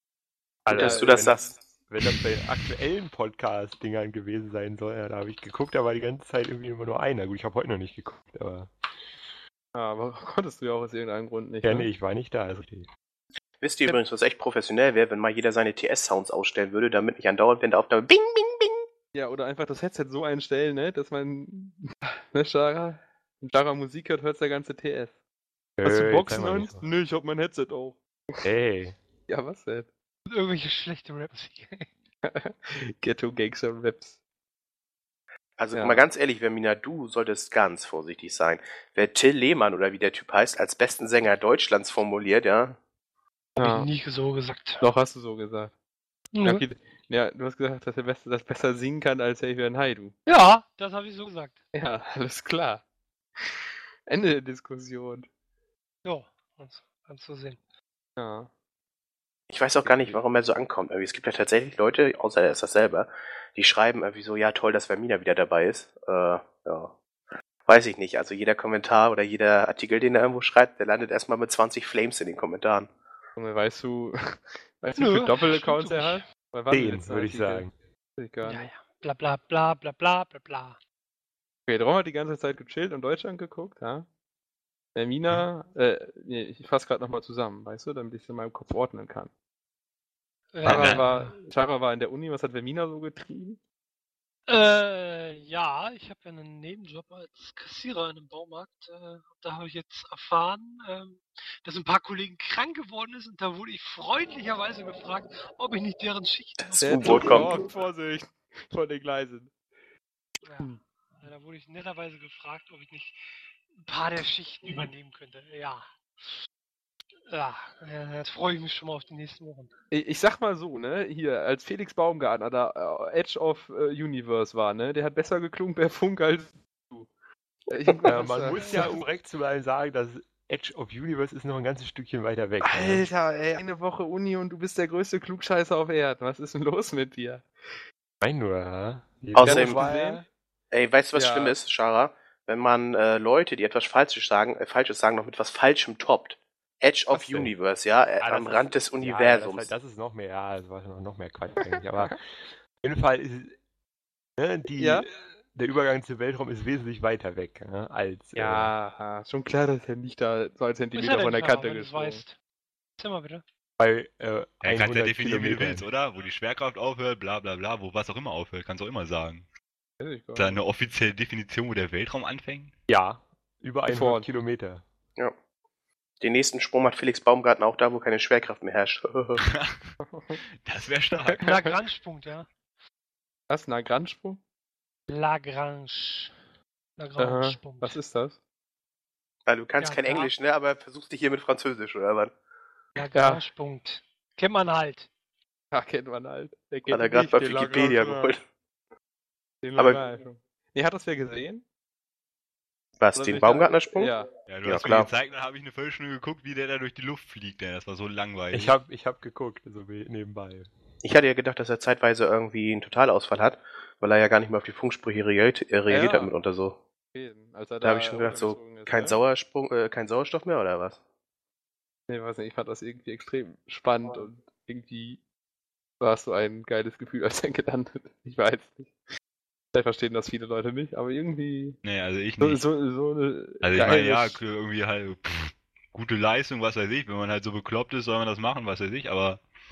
Gut, dass Alter, du das wenn sagst. Wenn das bei aktuellen Podcast-Dingern gewesen sein soll, ja, da habe ich geguckt, da war die ganze Zeit irgendwie immer nur einer. Gut, ich habe heute noch nicht geguckt, aber. Ja, aber konntest du ja auch aus irgendeinem Grund nicht. Ja, ne? nee, ich war nicht da, ist richtig. Wisst ihr übrigens, was echt professionell wäre, wenn mal jeder seine TS-Sounds ausstellen würde, damit nicht andauernd, wenn der Aufnahme Bing, Bing, Bing. Ja, oder einfach das Headset so einstellen, ne, dass man, ne, Schara, wenn Schara Musik hört, hört der ganze TS. Hast Äh, du jetzt Boxen an? so. Nö, ich hab mein Headset auch. Ey, Ja, was denn? Irgendwelche schlechte Raps. Ghetto Gangster Raps. Also Ja. mal ganz ehrlich, Vermina, du solltest ganz vorsichtig sein. Wer Till Lehmann oder wie der Typ heißt, als besten Sänger Deutschlands formuliert, ja, Hab Ja, ich nie so gesagt. doch hast du so gesagt. Ja, Nö. okay. ja, du hast gesagt, dass der Beste das besser singen kann als Xavier Haidu. Ja, das habe ich so gesagt. Ja, alles klar. Ende der Diskussion. Ja, kannst du sehen. Ja. Ich weiß auch gar nicht, warum er so ankommt. Irgendwie, es gibt ja tatsächlich Leute, außer er ist das selber, die schreiben irgendwie so, ja toll, dass Vermina wieder dabei ist. Äh, ja. Weiß ich nicht. Also jeder Kommentar oder jeder Artikel, den er irgendwo schreibt, der landet erstmal mit 20 Flames in den Kommentaren. Junge, weißt du, weißt du, wie viele Doppelaccounts er hat? Den, würde ich sagen. Ja, ja. Bla bla bla bla bla bla bla. Okay, darum hat die ganze Zeit gechillt und Deutschland geguckt, ja? Hermina, äh, nee, ich fasse gerade nochmal zusammen, weißt du, damit ich es in meinem Kopf ordnen kann. Chara Ja. war, Chara war in der Uni, was hat Vermina so getrieben? Äh, ja, ich habe ja einen Nebenjob als Kassierer in einem Baumarkt. Äh, da habe ich jetzt erfahren, ähm, dass ein paar Kollegen krank geworden ist und da wurde ich freundlicherweise gefragt, ob ich nicht deren Schicht. Das U-Boot kommt. Vorsicht, von den Gleisen. Ja, da wurde ich netterweise gefragt, ob ich nicht ein paar der Schichten übernehmen könnte. Ja. Ja, äh, jetzt freue ich mich schon mal auf die nächsten Wochen. Ich, ich sag mal so, ne, hier, als Felix Baumgartner da äh, Edge of äh, Universe war, ne, der hat besser geklungen per Funk als du. Ich, Ja, man muss ja, um direkt zu bleiben, sagen, dass Edge of Universe ist noch ein ganzes Stückchen weiter weg. ne? Alter, ey, eine Woche Uni und du bist der größte Klugscheißer auf Erden. Was ist denn los mit dir? Mein nur, ja. Die- Außerdem-? Ey, weißt du, was Ja. schlimm ist, Shara? Wenn man äh, Leute, die etwas Falsches sagen, äh, Falsches sagen, noch mit was Falschem toppt. Edge of? Universe, ja, äh, Ja, das am ist- Rand des Ja, Universums. das, ist halt, das ist noch mehr, ja, das war noch, noch mehr Quatsch eigentlich. Aber auf jeden Fall ist es- ne, die, Ja? der Übergang zum Weltraum ist wesentlich weiter weg ne, als. äh, Ja, ist schon klar, dass er nicht da zwei ist Zentimeter er von der Clara, Kante gesprungen? Erzähl mal bitte. bei äh, Ja, kannst ja 100 definieren, wie du willst, oder? Wo die Schwerkraft aufhört, bla bla bla, wo was auch immer aufhört, kannst du auch immer sagen. Da eine offizielle Definition, wo der Weltraum anfängt? Ja, über 100 Sofort. Kilometer. Ja. Den nächsten Sprung macht Felix Baumgarten auch da, wo keine Schwerkraft mehr herrscht. Das wäre stark. Lagrange-Punkt, ja. Was, Lagrange-Sprung? Lagrange. Aha, Lagrange-Punkt. was ist das? Weil du kannst Ja, kein. Englisch, ne? Aber versuchst dich hier mit Französisch, oder was? Lagrange-Punkt. Kennt man halt. Ja, kennt man halt. Der Hat er gerade bei Wikipedia geholt. Den Aber-. Nee, hat das wer gesehen? Was, Oder den? Baumgartner-Sprung? Ja. Ja, du Ja, hast klar. mir gezeigt, dann habe ich eine Viertelstunde geguckt, wie der da durch die Luft fliegt, denn das war so langweilig. Ich habe ich hab geguckt, so wie nebenbei. Ich hatte ja gedacht, dass er zeitweise irgendwie einen Totalausfall hat, weil er ja gar nicht mehr auf die Funksprüche reagiert, äh, reagiert Ja. hat mitunter so. Als er Da habe ich schon gedacht, so, ist, kein, ne? Sauersprung, äh, kein Sauerstoff mehr, oder was? Nee, weiß nicht, ich fand das irgendwie extrem spannend und irgendwie war es so ein geiles Gefühl, als er gelandet. Ich weiß nicht. Vielleicht verstehen das viele Leute nicht, aber irgendwie Nee, also ich so, nicht. so, so eine also ich meine, ja, irgendwie halt pff, gute Leistung, was weiß ich. Wenn man halt so bekloppt ist, soll man das machen, was weiß ich. Aber